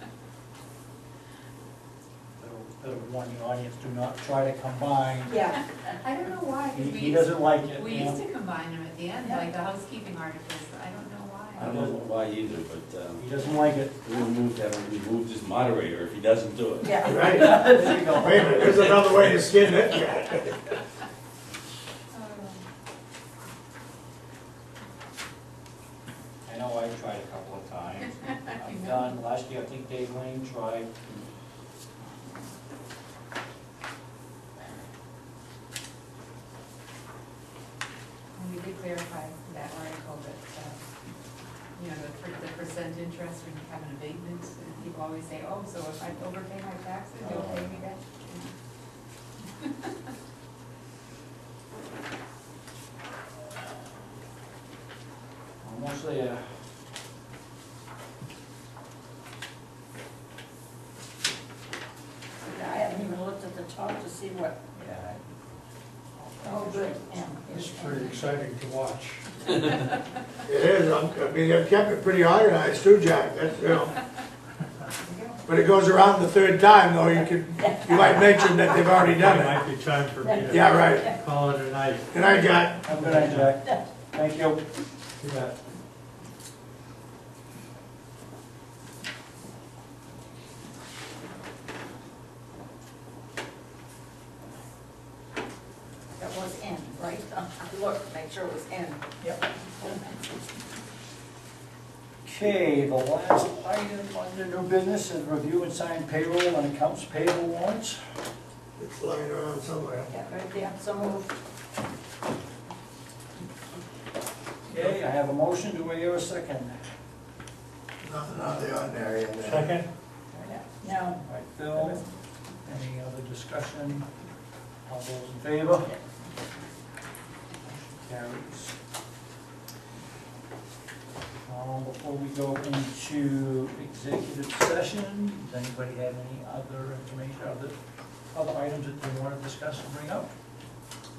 That'll that'll warn the audience, do not try to combine. Yeah, I don't know why. He, he doesn't like it. We you know? used to combine them at the end, Yeah. like the housekeeping articles, I don't know why. I I don't know why either, but um, He doesn't like it. we'll move that, we moved his moderator if he doesn't do it. Yeah, Right, There you go. wait a minute, there's another way to skin it. I know I tried a couple of times. I've done, last year I think Dave Lane tried. And we did clarify that article that, uh, you know, the per- the percent interest when you have an abatement, and people always say, oh, so if I overpay my taxes, you'll pay me back. Almost there. I haven't even looked at the top to see what. Yeah. Oh, good. yeah. It's pretty exciting to watch. It is, I'm- I mean, they've kept it pretty organized too, Jack, that's, you know. But it goes around the third time, though, you could, you might mention that they've already It done might be time for me it. to Yeah, right. call it a night. Good night, Jack. Have a good night, Jack. Thank you. You bet. That was N, right? I looked, make sure it was N. Yep. Okay, the last item under new business is review and sign payroll and accounts payable warrants. It's lying around somewhere. Yeah, right there, so moved. Okay, I have a motion. Do I hear a second? Nothing out of the ordinary in there. Second? No. All right, Phil, any other discussion? All those in favor? Motion Carries. Um, Before we go into executive session, does anybody have any other information, other, other items that they want to discuss and bring up?